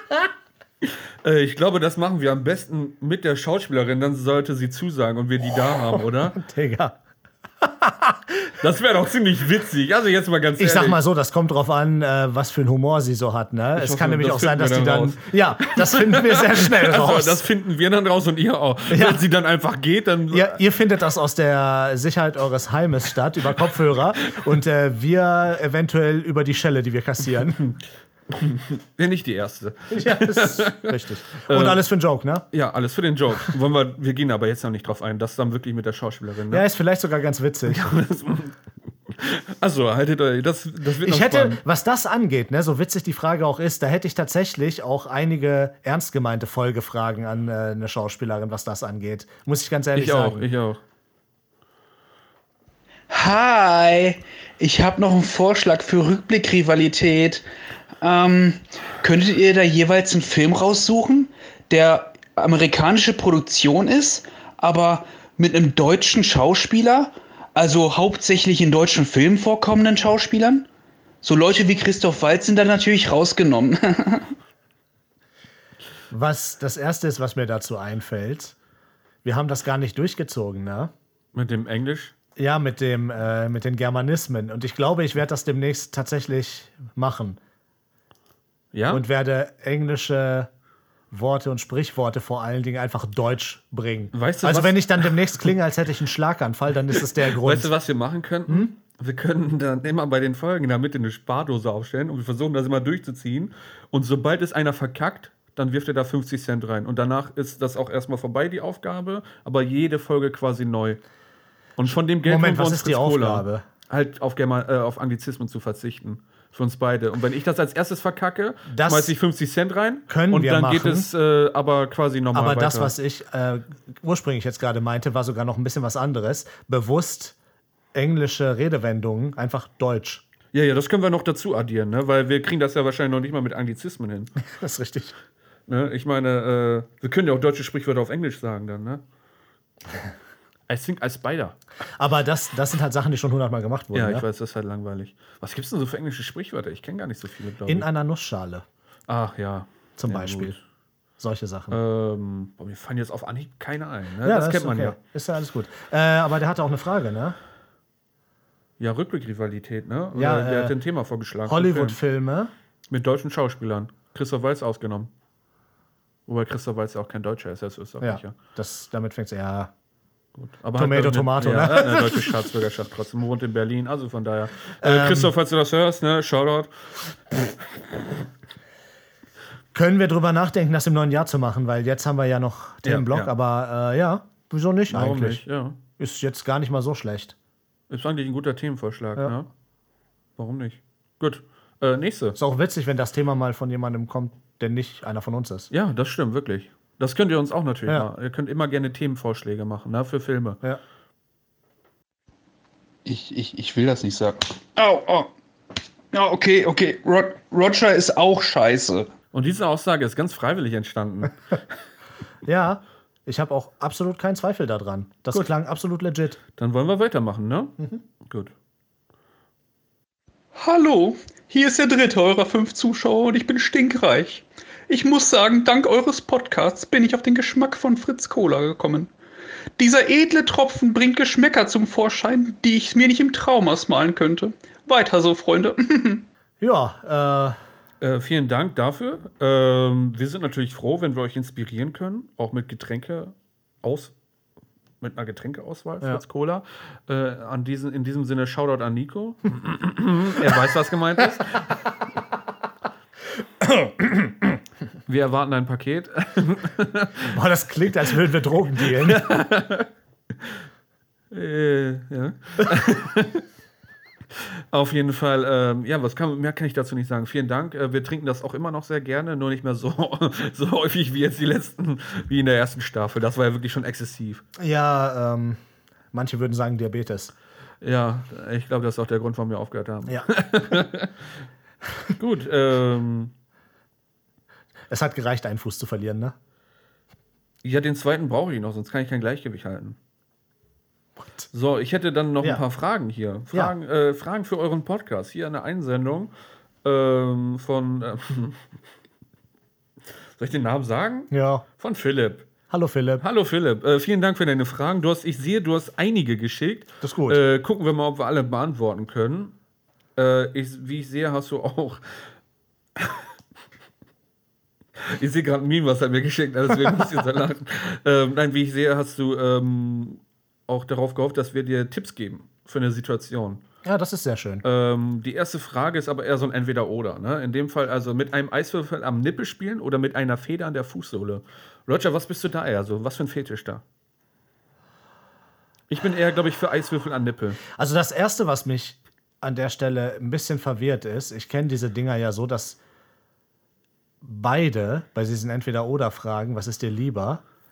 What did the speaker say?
Äh, ich glaube, das machen wir am besten mit der Schauspielerin, dann sollte sie zusagen und wir die da haben, oder? Digga. Das wäre doch ziemlich witzig. Also jetzt mal ganz Ich ehrlich. sag mal so, das kommt drauf an, äh, was für einen Humor sie so hat. Ne? es hoffe, kann nämlich das auch sein, dass finden die wir dann dann. raus. Ja, das finden wir sehr schnell raus. Also, das finden wir dann raus und ihr auch. Ja. Wenn sie dann einfach geht, dann. Ihr, ihr findet das aus der Sicherheit eures Heimes statt, über Kopfhörer und äh, wir eventuell über die Schelle, die wir kassieren. Bin ich die Erste. ja, Äh. ist richtig. Und alles für einen Joke, ne? Ja, alles für den Joke. Wollen wir, wir gehen aber jetzt noch nicht drauf ein. Das dann wirklich mit der Schauspielerin. Ja, Ne? ist vielleicht sogar ganz witzig. Also, haltet euch. Das, das wird noch Ich hätte, spannend. was das angeht, ne, so witzig die Frage auch ist, da hätte ich tatsächlich auch einige ernst gemeinte Folgefragen an äh, eine Schauspielerin, was das angeht. Muss ich ganz ehrlich Ich auch, sagen. ich auch. Hi, ich habe noch einen Vorschlag für Rückblickrivalität. Ähm, könntet ihr da jeweils einen Film raussuchen, der amerikanische Produktion ist, aber mit einem deutschen Schauspieler, also hauptsächlich in deutschen Filmen vorkommenden Schauspielern? So Leute wie Christoph Waltz sind da natürlich rausgenommen. Was das erste ist, was mir dazu einfällt, wir haben das gar nicht durchgezogen, ne? Mit dem Englisch. Ja, mit dem, äh, mit den Germanismen. Und ich glaube, ich werde das demnächst tatsächlich machen Ja? und werde englische Worte und Sprichworte vor allen Dingen einfach deutsch bringen. Weißt du, also was- wenn ich dann demnächst klinge, als hätte ich einen Schlaganfall, dann ist es der Grund. Weißt du, was wir machen könnten? Hm? Wir könnten dann immer bei den Folgen damit in eine Spardose aufstellen und wir versuchen das immer durchzuziehen. Und sobald es einer verkackt, dann wirft er da 50 Cent rein. Und danach ist das auch erstmal vorbei, die Aufgabe, aber jede Folge quasi neu. Und von dem Geld Moment, holen wir was uns ist die Fritz Cola. Aufgabe? Halt auf, Germa äh, auf Anglizismen zu verzichten. Für uns beide. Und wenn ich das als erstes verkacke, Das schmeiß ich 50 Cent rein. können und wir dann geht machen. es äh, aber quasi normal Aber weiter. das, was ich äh, ursprünglich jetzt gerade meinte, war sogar noch ein bisschen was anderes. Bewusst englische Redewendungen, einfach deutsch. ja, ja, das können wir noch dazu addieren, ne? weil wir kriegen das ja wahrscheinlich noch nicht mal mit Anglizismen hin. Das ist richtig. Ne? Ich meine, äh, wir können ja auch deutsche Sprichwörter auf Englisch sagen dann, ne? I think I spider. Aber das, das sind halt Sachen, die schon hundertmal gemacht wurden. Ja, ne? ich weiß, das ist halt langweilig. Was gibt's denn so für englische Sprichwörter? Ich kenne gar nicht so viele, glaube In ich. einer Nussschale Ach ja. zum Ja, Beispiel. gut. Solche Sachen. Ähm, boah, mir fallen jetzt auf Anhieb keine ein. Ne? Ja, das, kennt ist man okay. ja. Ist ja alles gut. Äh, aber der hatte auch eine Frage, ne? Ja, Rückblick-Rivalität, ne? Ja, Oder der äh, hat ein Thema vorgeschlagen. Film. Hollywood-Filme. Mit deutschen Schauspielern. Christoph Walz ausgenommen. Wobei Christoph Walz ja auch kein Deutscher ist, er ist Ja, Österreicher. das, damit fängt's ja. Aber Tomato, hat, Tomato, ja, ne? er hat eine deutsche Staatsbürgerschaft trotzdem, wohnt in Berlin, also von daher. Äh, Ähm, Christoph, falls du das hörst, ne, Shoutout. Können wir drüber nachdenken, das im neuen Jahr zu machen, weil jetzt haben wir ja noch Themenblock, ja. aber äh, ja, wieso nicht Warum eigentlich? nicht? Ja. Ist jetzt gar nicht mal so schlecht. Ist eigentlich ein guter Themenvorschlag, ne? Warum nicht? Gut. Äh, nächste. Ist auch witzig, wenn das Thema mal von jemandem kommt, der nicht einer von uns ist. Ja, das stimmt, wirklich. Das könnt ihr uns auch natürlich Ja. mal. Ihr könnt immer gerne Themenvorschläge machen, ne, für Filme. Ja. Ich, ich, ich will das nicht sagen. Oh, oh. Ja, okay, okay. Ro- Roger ist auch scheiße. Und diese Aussage ist ganz freiwillig entstanden. Ja, ich habe auch absolut keinen Zweifel daran. Das klang absolut legit. Dann wollen wir weitermachen, ne? Mhm. Gut. Hallo, hier ist der dritte eurer fünf Zuschauer und ich bin stinkreich. Ich muss sagen, dank eures Podcasts bin ich auf den Geschmack von Fritz Cola gekommen. Dieser edle Tropfen bringt Geschmäcker zum Vorschein, die ich mir nicht im Traum ausmalen könnte. Weiter so, Freunde. Ja, äh, Äh, vielen Dank dafür. Ähm, wir sind natürlich froh, wenn wir euch inspirieren können, auch mit Getränke aus, mit einer Getränkeauswahl, Fritz Cola. Äh, an diesen, in diesem Sinne Shoutout an Nico. er weiß, was gemeint ist. wir erwarten ein Paket. boah, das klingt, als würden wir Drogen dealen. Äh, ja. Auf jeden Fall, ähm, ja, was kann, mehr kann ich dazu nicht sagen. Vielen Dank. Äh, wir trinken das auch immer noch sehr gerne, nur nicht mehr so, so häufig wie jetzt die letzten, wie in der ersten Staffel. Das war ja wirklich schon exzessiv. Ja, ähm, manche würden sagen Diabetes. Ja, ich glaube, das ist auch der Grund, warum wir aufgehört haben. Ja. Gut, ähm, Es hat gereicht, einen Fuß zu verlieren, ne? ja, den zweiten brauche ich noch, sonst kann ich kein Gleichgewicht halten. So, ich hätte dann noch Ja. ein paar Fragen hier. Fragen, äh, Fragen für euren Podcast. Hier eine Einsendung ähm, von. Äh, soll ich den Namen sagen? Ja. Von Philipp. Hallo Philipp. Hallo Philipp, äh, vielen Dank für deine Fragen. Du hast, ich sehe, du hast einige geschickt. Das ist gut. Äh, gucken wir mal, ob wir alle beantworten können. Äh, ich, wie ich sehe, hast du auch. ich sehe gerade ein Meme, was er mir geschickt hat, deswegen muss ich jetzt lachen. Ähm, nein, wie ich sehe, hast du ähm, auch darauf gehofft, dass wir dir Tipps geben für eine Situation. Ja, das ist sehr schön. Ähm, die erste Frage ist aber eher so ein Entweder-Oder. Ne? In dem Fall also mit einem Eiswürfel am Nippel spielen oder mit einer Feder an der Fußsohle. Roger, was bist du da eher so? Was für ein Fetisch da? Ich bin eher, glaube ich, für Eiswürfel an Nippel. Also das Erste, was mich an der Stelle ein bisschen verwirrt ist, ich kenne diese Dinger ja so, dass beide bei diesen Entweder-Oder-Fragen, was ist dir lieber,